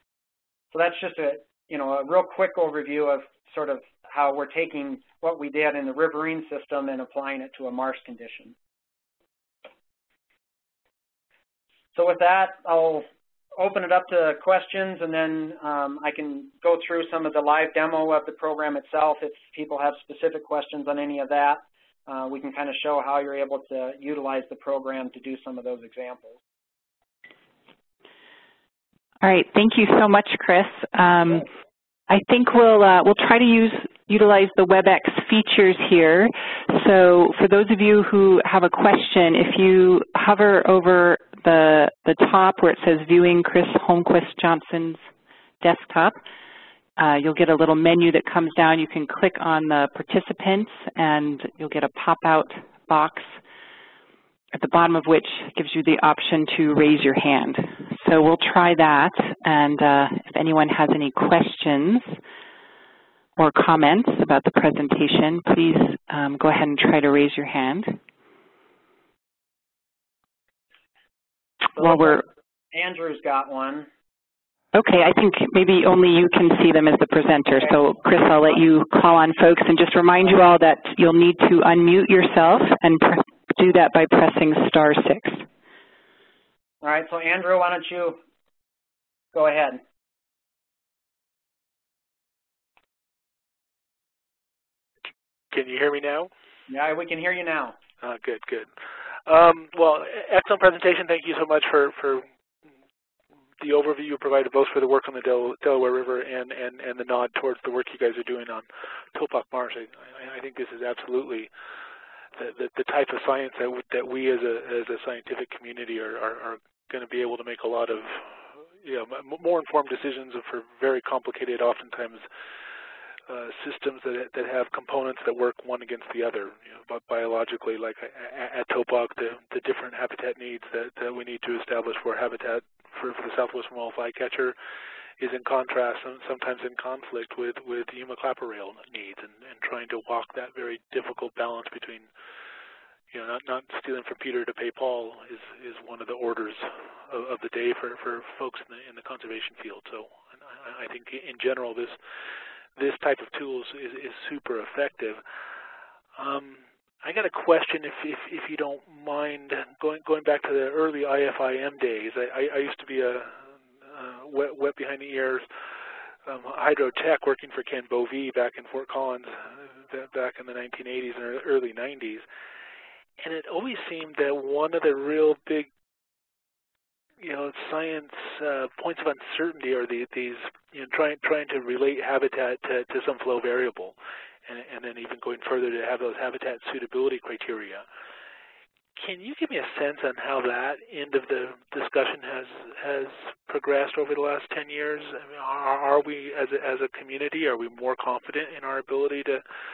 So that's just a, you know, a real quick overview of sort of how we're taking what we did in the riverine system and applying it to a marsh condition. So with that, I'll open it up to questions, and then um, I can go through some of the live demo of the program itself. If people have specific questions on any of that, uh, we can kind of show how you're able to utilize the program to do some of those examples. All right, thank you so much, Chris. Um, I think we'll uh, we'll try to use utilize the WebEx features here. So for those of you who have a question, if you hover over the, the top where it says viewing Chris Holmquist Johnson's desktop, uh, you'll get a little menu that comes down. You can click on the participants and you'll get a pop-out box at the bottom of which gives you the option to raise your hand. So we'll try that and uh, if anyone has any questions or comments about the presentation, please um, go ahead and try to raise your hand. Well, we're Andrew's got one. Okay, I think maybe only you can see them as the presenter. So Chris, I'll let you call on folks and just remind you all that you'll need to unmute yourself and do that by pressing star six. All right, so Andrew, why don't you go ahead. Can you hear me now? Yeah, we can hear you now. Uh, good, good. Um, well, excellent presentation. Thank you so much for, for the overview you provided both for the work on the Del Delaware River and, and, and the nod towards the work you guys are doing on Topock Marsh. I, I think this is absolutely the, the, the, type of science that, that we as a, as a scientific community are, are, are going to be able to make a lot of you know, more informed decisions for very complicated, oftentimes uh, systems that that have components that work one against the other. You know, biologically, like at Topock, the the different habitat needs that, that we need to establish for habitat for, for the southwestern willow flycatcher is in contrast and sometimes in conflict with with Yuma clapper rail needs, and, and trying to walk that very difficult balance between you know, not, not stealing from Peter to pay Paul is, is one of the orders of, of the day for, for folks in the, in the conservation field. So I, I think in general this this type of tools is, is super effective. Um, I got a question, if, if, if you don't mind, going going back to the early IFIM days. I, I, I used to be a, a wet, wet behind the ears um, hydrotech working for Ken Bovee back in Fort Collins uh, back in the 1980s and early 90s. And it always seemed that one of the real big you know, science uh, points of uncertainty are the, these, you know, trying trying to relate habitat to, to some flow variable, and, and then even going further to have those habitat suitability criteria. Can you give me a sense on how that end of the discussion has has progressed over the last 10 years? I mean, are, are we, as a, as a community, are we more confident in our ability to